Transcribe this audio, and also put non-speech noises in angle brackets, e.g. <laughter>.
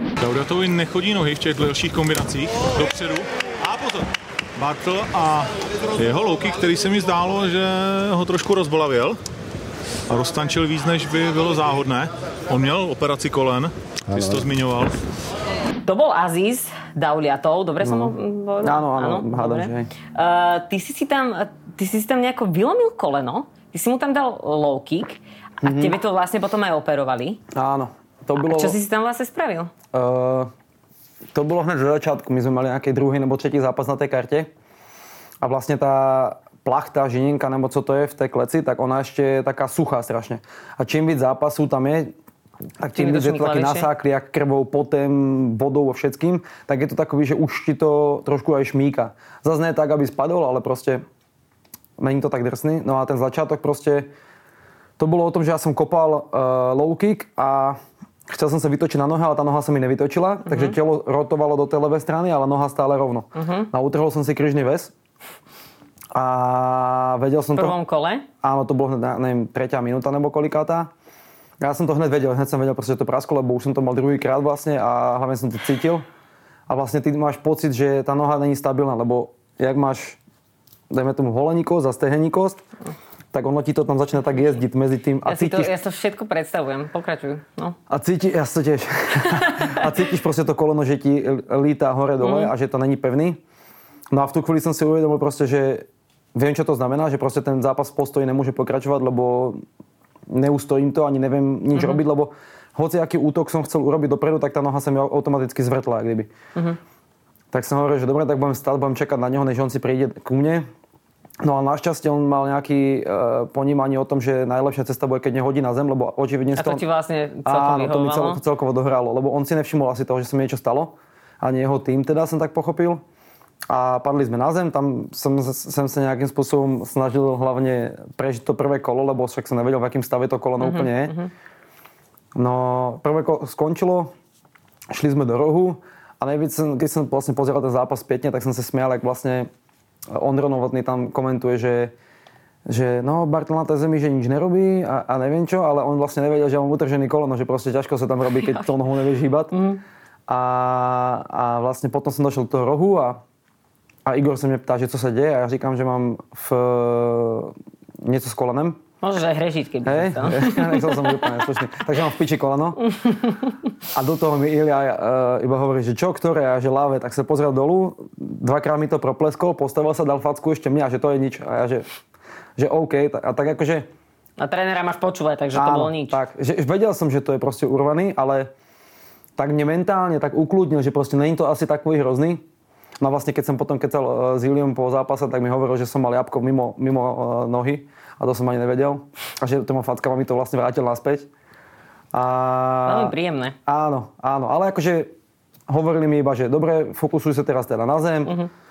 Laudatovi nechodí nohy v těch delších kombinacích. Dopředu. A pozor. Bartl a jeho louky, který se mi zdálo, že ho trošku rozbolavil. A roztančil víc, než by bylo záhodné. On měl operaci kolen, ty jsi to zmiňoval. To bol Aziz Dauliatov, dobre som ho povedal? Áno, áno, hádam, že hej. Uh, ty, si si tam, ty si si tam nejako vylomil koleno, ty si mu tam dal low kick a mm-hmm. tebe to vlastne potom aj operovali. Áno. To A bolo... čo si si tam vlastne spravil? Uh, to bolo hneď zo začiatku. My sme mali nejaký druhý nebo tretí zápas na tej karte. A vlastne tá plachta, žinienka, nebo co to je v tej kleci, tak ona ešte je taká suchá strašne. A čím víc zápasu tam je, tak to víc je to šmiklavejšie? nasákli, jak krvou, potem, vodou a všetkým, tak je to takový, že už ti to trošku aj šmíka. Zase nie tak, aby spadol, ale proste není to tak drsný. No a ten začiatok proste, to bolo o tom, že ja som kopal uh, low kick a chcel som sa vytočiť na nohe, ale tá noha sa mi nevytočila, takže telo rotovalo do tej ľavej strany, ale noha stále rovno. No a utrhol som si kryžný väz a vedel som V to... prvom kole? Áno, to bolo hneď, neviem, tretia minúta nebo kolikátá. Ja som to hneď vedel, hneď som vedel, proste že to prasklo, lebo už som to mal druhýkrát vlastne a hlavne som to cítil. A vlastne ty máš pocit, že tá noha není stabilná, lebo jak máš, dajme tomu holení kost a stehení kost, tak ono ti to tam začína tak jezdiť medzi tým a Ja si to, cítiš, ja to všetko predstavujem. Pokračuj. No. a cíti, ja sa tiež. <laughs> a cítiš proste to koleno, že ti líta hore dole a že to není pevný. No a v tú chvíli som si uvedomil proste, že viem, čo to znamená, že proste ten zápas v postoji nemôže pokračovať, lebo neustojím to, ani neviem nič robiť, lebo hoci aký útok som chcel urobiť dopredu, tak tá noha sa mi automaticky zvrtla, kdyby. Tak som hovoril, že dobre, tak budem stáť, budem čakať na neho, než on si príde ku mne. No a našťastie on mal nejaký e, ponímanie o tom, že najlepšia cesta bude, keď nehodí na zem, lebo očividne... A to ti vlastne celkom Áno, to mi cel, celkovo dohralo, lebo on si nevšimol asi toho, že sa mi niečo stalo. Ani jeho tým teda som tak pochopil. A padli sme na zem, tam som, som sa nejakým spôsobom snažil hlavne prežiť to prvé kolo, lebo však som nevedel, v akým stave to koleno Mhm, úplne je. No, prvé kolo skončilo, šli sme do rohu a najviac, som- keď som vlastne pozeral ten zápas spätne, tak som sa smial, ak vlastne Ondro Novotný tam komentuje, že že no, Bartl na tej zemi, že nič nerobí a, a neviem čo, ale on vlastne nevedel, že mám utržený koleno, že proste ťažko sa tam robí, keď <laughs> to nohou nevieš hýbať. A, a vlastne potom som došiel do toho rohu a, a Igor sa mňa ptá, že co sa deje a ja říkám, že mám v, niečo s kolenem. Môžeš aj hrešiť, keby si chcel. nechcel som <laughs> byť úplne slušný. Takže mám v piči koleno. A do toho mi Ilia uh, iba hovorí, že čo, ktoré, a že láve, tak sa pozrel dolu, dvakrát mi to propleskol, postavil sa, dal facku ešte mňa, že to je nič. A ja, že, že OK, a tak akože... A trénera máš počúvať, takže to áno, bolo nič. Tak, že vedel som, že to je proste urvaný, ale tak mne mentálne tak ukludnil, že proste není to asi takový hrozný. No vlastne keď som potom kecal uh, s Iliom po zápase, tak mi hovoril, že som mal jabko mimo, mimo uh, nohy a to som ani nevedel. A že to ma facka mi to vlastne vrátil naspäť. A... Veľmi príjemné. Áno, áno, ale akože hovorili mi iba, že dobre, fokusuj sa teraz teda na zem,